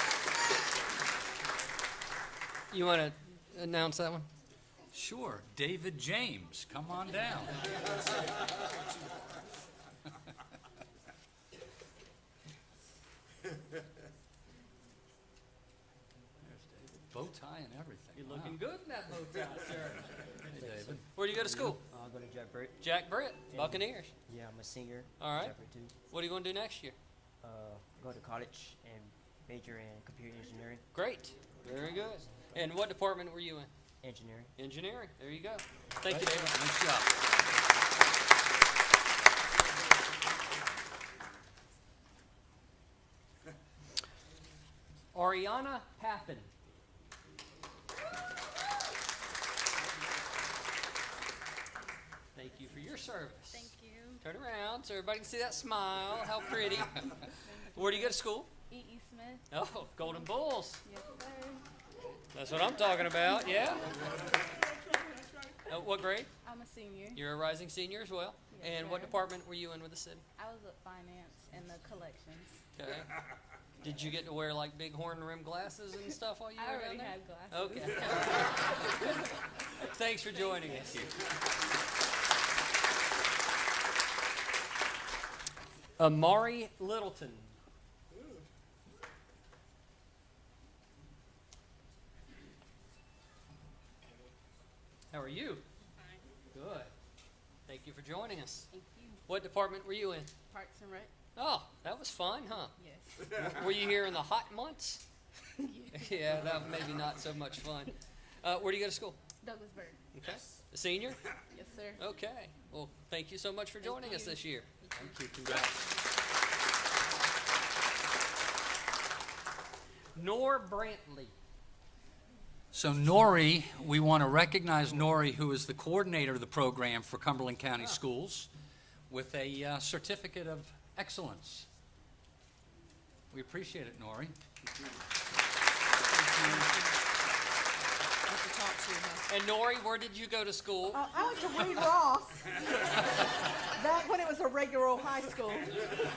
You want to announce that one? Sure, David James, come on down. There's David, Bow tie and everything. You're Wow. looking good in that bow tie, sir. Hey, David. Where do you go to school? I'll Uh, go to Jack Burt. Jack Brett, Buccaneers. Yeah, I'm a singer. All right. Jack Burt too. What are you going to do next year? Uh, go to college and major in computer engineering. Great. Very good. And what department were you in? Engineering. Engineering. There you go. Thank you, David. Nice job. Ariana Pappin. Thank you for your service. Thank you. Turn around so everybody can see that smile. How pretty. Where do you go to school? E.E. E. Smith. Oh, Golden Bulls. Yes, sir. That's what I'm talking about, yeah. Uh, what grade? I'm a senior. You're a rising senior as well. Yes, And what sir. department were you in with the city? I was at finance and the collections. Okay. Did you get to wear like big horn rim glasses and stuff while you I were down already there? have glasses. Okay. Thanks for joining us. Amari Littleton. How are you? Fine. Good. Thank you for joining us. Thank you. What department were you in? Parks and Rec? Oh, that was fun, huh? Yes. Were you here in the hot months? yeah, that was maybe not so much fun. Uh, where do you go to school? Douglasburg? Okay. A senior? Yes, sir. Okay. Well, thank you so much for joining us you. this year. Thank you, congrats. Nor Brantley. So Nori, we want to recognize Nori, who is the coordinator of the program for Cumberland Ah. County Schools, with a uh, certificate of excellence. We appreciate it, Nori. And Nori, where did you go to school? Uh, I went to Reed Ross. Back when it was a regular old high school,